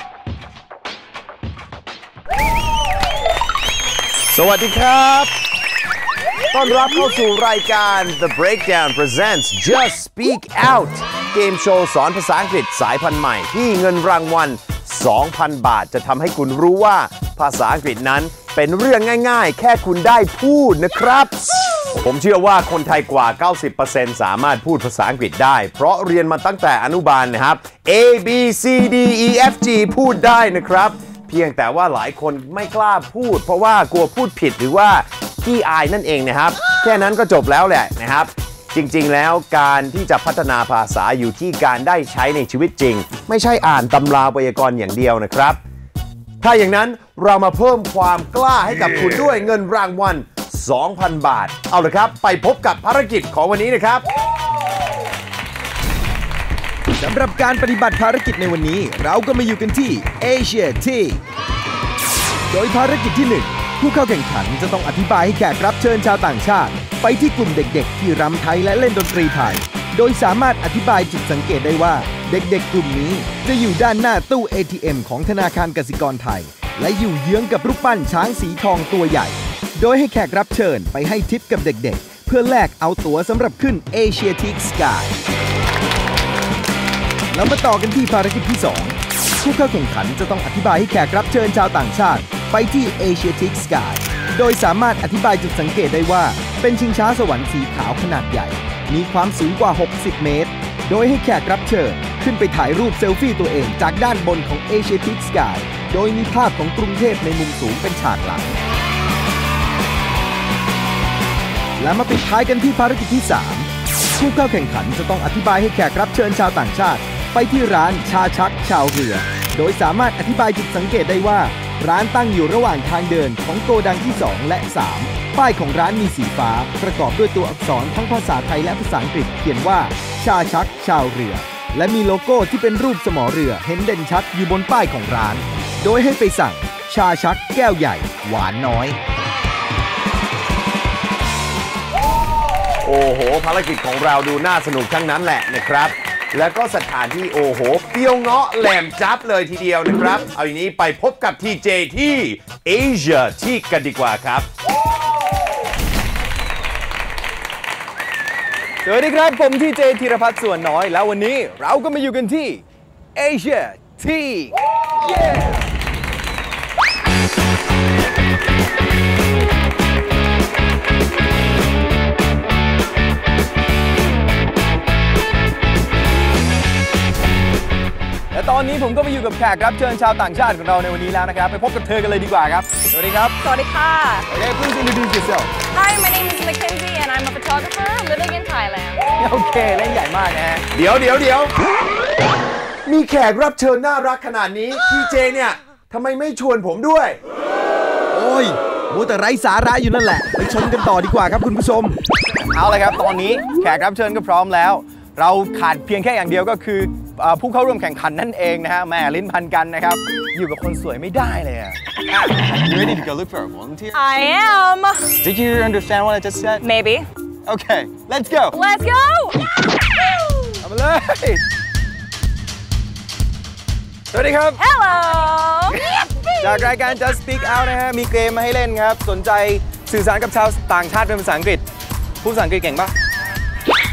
สวัสดีครับ ต้อนรับเข้าสู่รายการ The Breakdown Presents Just Speak Out เกมโชว์สอนภาษาอังกฤษสายพันธุ์ใหม่ที่เงินรางวัล 2,000 บาทจะทำให้คุณรู้ว่าภาษาอังกฤษนั้นเป็นเรื่องง่ายๆ แค่คุณได้พูดนะครับ ผมเชื่อว่าคนไทยกว่า 90%สามารถพูดภาษาอังกฤษได้ เพราะเรียนมาตั้งแต่อนุบาลนะครับ A B C D E F G พูดได้นะครับ เพียงแต่ว่าหลายคนไม่กล้าพูด เพราะว่ากลัวพูดผิดหรือว่าขี้อายนั่นเองนะครับ แค่นั้นก็จบแล้วแหละนะครับ จริงๆ แล้วการที่จะพัฒนาภาษาอยู่ที่การได้ใช้ในชีวิตจริง ไม่ใช่อ่านตำราไวยากรณ์อย่างเดียวนะครับ ถ้าอย่างนั้นเรามาเพิ่มความกล้าให้กับคุณด้วยเงินรางวัล 2,000 บาท เอาเลยครับ ไปพบกับภารกิจของวันนี้นะครับสำหรับการปฏิบัติภารกิจในวันนี้ เราก็มาอยู่กันที่ Asia T โดยภารกิจที่ 1 ผู้เข้าแข่งขันจะต้องอธิบายให้แขกรับเชิญชาวต่างชาติ ไปที่กลุ่มเด็กๆ ที่รำไทยและเล่นดนตรีไทย โดยสามารถอธิบายจุดสังเกตได้ว่า เด็กๆ กลุ่มนี้จะอยู่ด้านหน้าตู้ ATM ของธนาคารกสิกรไทย และอยู่เยื้องกับรูปปั้นช้างสีทองตัวใหญ่ โดยให้แขกรับเชิญไปให้ทิปกับเด็กๆ เพื่อแลกเอาตั๋วสำหรับขึ้น Asia Teak Sky แล้วมาต่อกันที่ภารกิจที่ 2 ผู้เข้าแข่งขันจะต้องอธิบายให้แขกรับเชิญชาวต่างชาติ ไปที่ Asiatic Sky โดยสามารถอธิบายจุดสังเกตได้ว่า เป็นชิงช้าสวรรค์สีขาวขนาดใหญ่ มีความสูงกว่า 60 เมตร โดยให้แขกรับเชิญขึ้นไปถ่ายรูปเซลฟี่ตัวเองจากด้านบนของ Asiatic Sky โดยมีภาพของกรุงเทพในมุมสูงเป็นฉากหลัง และมาปิดท้ายกันที่ภารกิจที่ 3 ผู้เข้าแข่งขันจะต้องอธิบายให้แขกรับเชิญชาวต่างชาติ ไปที่ร้านชาชักชาวเรือ โดยสามารถอธิบายจุดสังเกตได้ว่า ร้านตั้งอยู่ระหว่างทางเดินของโกดังที่ 2 และ 3 ป้ายของร้านมีสีฟ้า ประกอบด้วยตัวอักษรทั้งภาษาไทยและภาษาอังกฤษเขียนว่า ชาชัก ชาวเรือ และมีโลโก้ที่เป็นรูปสมอเรือเห็นเด่นชัดอยู่บนป้ายของร้าน โดยให้ไปสั่ง ชาชักแก้วใหญ่ หวานน้อย โอ้โห ภารกิจของเราดูน่าสนุกทั้งนั้นแหละนะครับ แล้วก็สถานที่โอ้โหเปรี้ยวเงาะแหลมจับเลยทีเดียวนะครับ เอาอย่างนี้ไปพบกับทีเจที่เอเชียที่กันดีกว่าครับ สวัสดีครับ ผมทีเจธีรพัฒน์ส่วนน้อยแล้ววันนี้เราก็มาอยู่กันที่เอเชียที่ ตอนนี้ผมก็มาอยู่กับแขกรับเชิญชาวต่างชาติของเราในวันนี้แล้วนะครับ ไปพบกับเธอกันเลยดีกว่าครับ สวัสดีครับ สวัสดีค่ะ Okay please introduce yourself Hi my name is Mackenzie and I'm a photographer living in Thailand โอเคเล่นใหญ่มากนะฮะเดี๋ยวเดี๋ยวเดี๋ยวมีแขกรับเชิญน่ารักขนาดนี้ทีเจเนี่ยทำไมไม่ชวนผมด้วย โอ้ยมัวแต่ไร้สาระอยู่นั่นแหละ ไปชมกันต่อดีกว่าครับคุณผู้ชม เอาเลยครับ ตอนนี้แขกรับเชิญก็พร้อมแล้ว เราขาดเพียงแค่อย่างเดียวก็คือเอ่อ ผู้เข้าร่วมแข่งขันนั่นเองนะฮะแหม่ลิ้นพันกันนะครับ อยู่กับคนสวยไม่ได้เลยอะอะ You ready to go look for a volunteer I am Did you understand what I just said maybe Okay let's go let's go เอามาเลย สวัสดีครับ Hello จากรายการ Just Speak Out นะฮะ มีเกมมาให้เล่นครับ สนใจสื่อสารกับชาวต่างชาติเป็นภาษาอังกฤษ พูดภาษาอังกฤษเก่งปะ